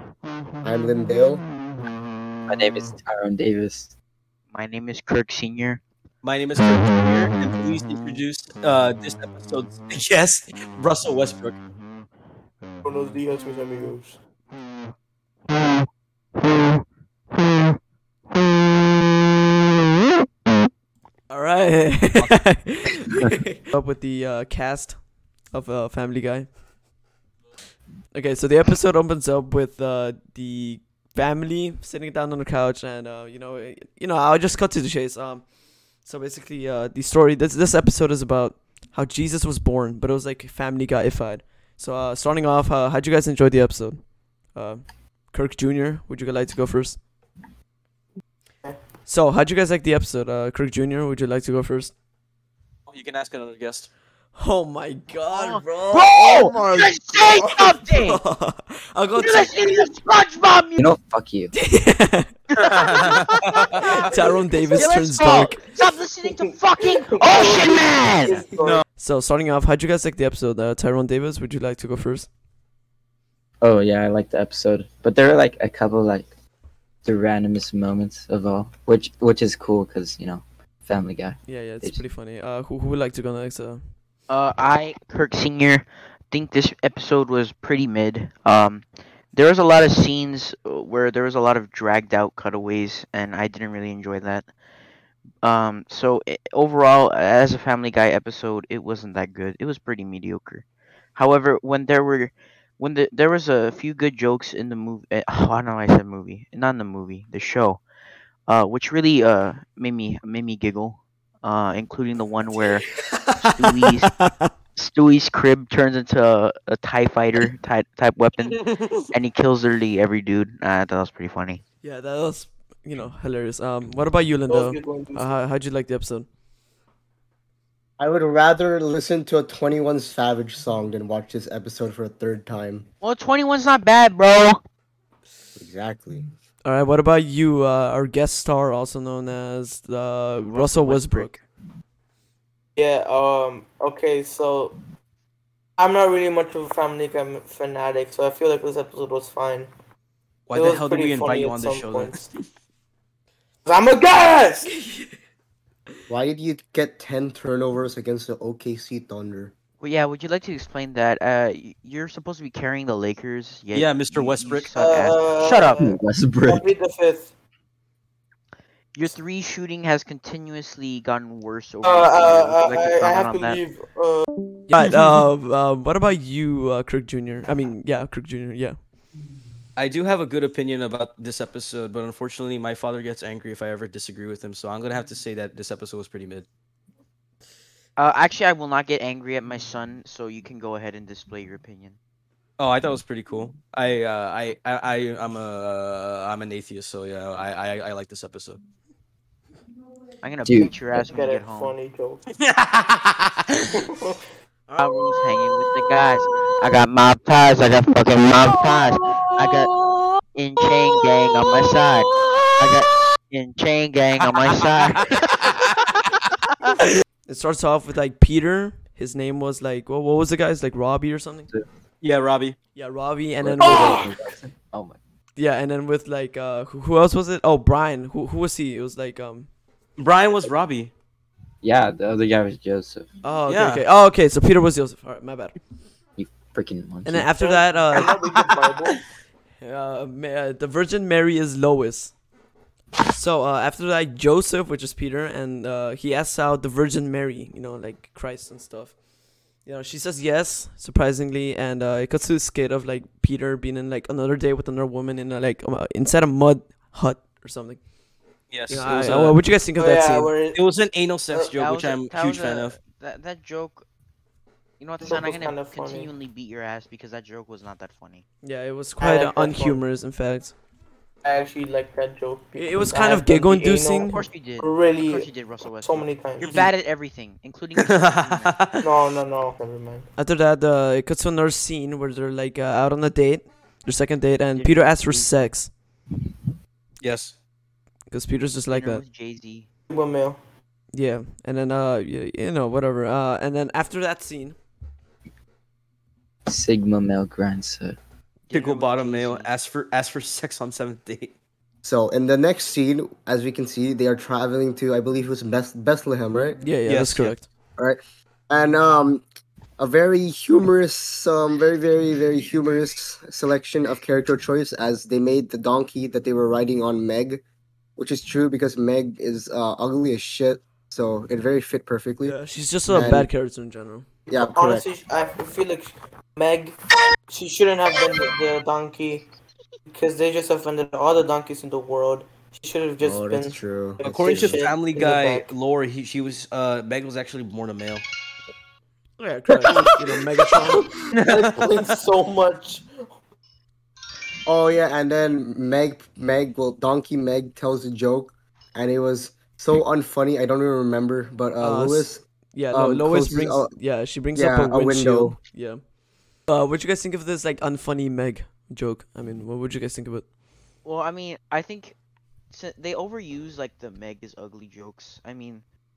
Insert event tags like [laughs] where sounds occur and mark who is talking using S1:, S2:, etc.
S1: I'm Lynn Dale.
S2: My name
S1: Oh.
S2: is Tyrone Davis.
S3: My name is Kirk Senior.
S4: My name is Kirk Jr. and please introduce uh, this episode's [laughs] guest, Russell Westbrook.
S5: Buenos días, mis amigos.
S6: All right. [laughs] Up with the uh, cast of uh, Family Guy. Okay, so the episode opens up with uh, the family sitting down on the couch, and uh, you know, eh, you know, I'll just cut to the chase. Um, so basically, uh, the story this this episode is about how Jesus was born, but it was like Family Guyified. So uh, starting off, uh, how'd you guys enjoy the episode? Uh, Kirk Jr., would you guys like to go first? So, how'd you guys like the episode? Uh, Kirk Jr., would you like to go first?
S4: You can ask another guest.
S6: Oh my god, bro.
S3: Bro, you
S6: Oh,
S3: say
S6: [laughs]
S3: something.
S6: I'll go
S3: You're listening to SpongeBob.
S2: You know, fuck you.
S6: [laughs] Tyrone Davis
S3: Dylan's
S6: turns
S3: fault.
S6: dark.
S3: Stop listening to fucking Ocean Man.
S6: So starting off, how'd you guys like the episode? Uh, Tyrone Davis, would you like to go first?
S2: Oh yeah, I liked the episode, but there were like a couple like the randomest moments of all, which which is cool because you know, Family
S1: [laughs]
S2: Guy.
S6: Yeah, yeah, it's
S2: Yes.
S6: pretty funny. Uh, who, who would like to go next? Uh,
S3: Uh, I Kirk Senior think this episode was pretty mid. Um, there was a lot of scenes uh, where there was a lot of dragged out cutaways, and I didn't really enjoy that. Um, so i overall, as a Family Guy episode, it wasn't that good. It was pretty mediocre. However, when there were when the, there was a few good jokes in the movie, [laughs] oh, I know I said movie, not in the movie, the show, uh, which really uh made me made me giggle, uh, including the one where Stewie's Stewie's crib turns into a, a Tie [laughs] Fighter type type weapon, and he kills literally every dude. Uh, I thought that was pretty funny.
S6: yeah, that was you know hilarious. Um, what about you, Linda? Uh, how- how'd you like the episode?
S1: I would rather listen to a 21 Savage song than watch this episode for a third time.
S3: Well, 21's not bad, bro.
S1: Exactly.
S6: All right, what about you? Uh, our guest star, also known as uh, Russell Westbrook.
S5: Yeah, um, okay, so I'm not really much of a Family Guy fanatic, so I feel like this episode was fine.
S4: Why
S5: It
S4: the
S5: was
S4: hell did
S5: pretty
S4: we invite
S5: funny
S4: you
S5: at
S4: on this
S5: some
S4: show then?
S5: points. 'Cause I'm a guest!
S1: Why did you get 10 turnovers against the OKC Thunder?
S3: Well, yeah, would you like to explain that? Uh, y- you're supposed to be carrying the Lakers. Yet
S4: Yeah,
S3: you-
S4: Mr.
S3: you
S4: Westbrook.
S3: suck ass. Shut up.
S5: Uh,
S2: Westbrook.
S5: Complete the fifth.
S3: Your three shooting has continuously gotten worse over
S5: Uh, uh,
S3: the season. Would you
S5: uh,
S3: like to
S5: I, I
S3: comment
S5: have
S3: on
S5: to
S3: that?
S5: leave. Uh,
S6: Alright, um, um, what about you, uh, Kirk Jr.? I mean, yeah, Kirk Jr., yeah.
S4: I do have a good opinion about this episode, but unfortunately, my father gets angry if I ever disagree with him, so I'm gonna have to say that this episode was pretty mid.
S3: Uh, actually, I will not get angry at my son, so you can go ahead and display your opinion.
S4: Oh, I thought it was pretty cool. I, uh, I, I, I, I'm a, uh, I'm an atheist, so yeah, I, I, I like this episode.
S3: I'm gonna
S2: Dude.
S3: beat your ass when
S5: get
S3: you
S5: a
S3: get home.
S5: funny joke.
S3: I was hanging with the guys. I got mob ties. I got fucking mob ties. I got in chain gang on my side. I got in chain gang on my side.
S6: It starts off with like Peter. His name was like what, what was the guy's like Robbie or something?
S4: yeah, Robbie.
S6: Yeah, Robbie, and then with, like,
S2: Oh my.
S6: yeah, and then with like uh who, who else was it? Oh, Brian. Who who was he? It was like um
S4: Brian was Robbie.
S2: Yeah, the other guy was Joseph.
S6: oh okay,
S4: Yeah.
S6: okay. oh okay. So Peter was Joseph. All right, my bad.
S2: Freaking monkey.
S6: And then after that,
S5: I'm
S6: uh,
S5: not reading Bible.
S6: uh, Ma- uh the Virgin Mary is Lois. So uh, after that, Joseph, which is Peter, and uh, he asks out the Virgin Mary, you know, like Christ and stuff. You know, she says yes, surprisingly, and uh, it cuts to this skit of like Peter being in like another day with another woman in a, like um, uh, inside a mud hut or something.
S4: Yes.
S6: You know,
S4: it, was,
S6: I-
S4: uh,
S6: uh, what do you guys think of
S5: Oh,
S6: that
S5: yeah,
S6: scene?
S5: where
S4: it was an anal sex [laughs]
S5: Uh,
S4: joke,
S3: That
S4: which
S3: was a-
S4: I'm
S3: that
S4: huge
S3: was
S4: fan
S3: a-
S4: of.
S3: That that joke. You know what,
S5: That
S3: son? I'm
S5: was
S3: gonna
S5: kinda funny.
S3: continually beat your ass because that joke was not that funny.
S6: Yeah, it was quite uh,
S5: like that one.
S6: unhumorous, in fact.
S5: I actually like that joke.
S6: It- it was
S5: because I
S6: kind of
S5: have done the
S6: giggle-inducing.
S3: Of
S5: anal
S3: course you did. Of course you
S5: Really,
S3: did, Russell Westbrook.
S5: so many times.
S3: You're bad at everything,
S4: [laughs]
S5: [laughs]
S3: including.
S5: No, no, no. Never mind.
S6: After that, uh, it cuts to another scene where they're like uh, out on a date, their second date, and Peter asks for sex
S4: Yes.
S6: because Peter's just like that.
S3: Jay Z.
S5: One male.
S6: Yeah, and then uh, you, you know, whatever. Uh, and then after that scene,
S2: Sigma male grandson.
S4: Pickle bottom male. Ask for ask for sex on seventh date.
S1: So in the next scene, as we can see, they are traveling to I believe it was Beth- Bethlehem, right?
S6: yeah, yeah,
S4: Yes,
S6: that's
S4: yeah.
S6: correct.
S1: And um, a very humorous, um, very very very humorous selection of character choice as they made the donkey that they were riding on Meg, which is true because Meg is uh, ugly as shit, so it very fit perfectly.
S6: Yeah, she's just a
S1: Man.
S6: bad character in general.
S1: Yeah, correct.
S5: Honestly, sh- I feel like sh- Meg, she shouldn't have been the, the donkey because they just offended all the donkeys in the world. She should have just
S1: oh,
S5: been.
S1: that's true. That's
S4: According to
S1: true.
S5: shit
S4: Family
S5: in the
S4: Guy
S5: back.
S4: lore, he, she was uh Meg was actually born a [laughs] male.
S6: Yeah, correct. you know, [laughs] Megatron.
S5: That explains so much.
S1: Oh yeah, and then Meg, Meg, well, Donkey Meg tells a joke, and it was so unfunny. I don't even remember, but uh,
S6: Uh, s-
S1: Lewis,
S6: Yeah,
S1: Um,
S6: no, Lois
S1: closes
S6: brings.
S1: out-
S6: yeah, she brings
S1: yeah,
S6: up a,
S1: a
S6: windshield.
S1: window.
S6: Yeah. Uh, what you guys think of this like unfunny Meg joke? I mean, what would you guys think of it?
S3: Well, I mean, I think si- they overuse like the Meg is ugly jokes. I mean,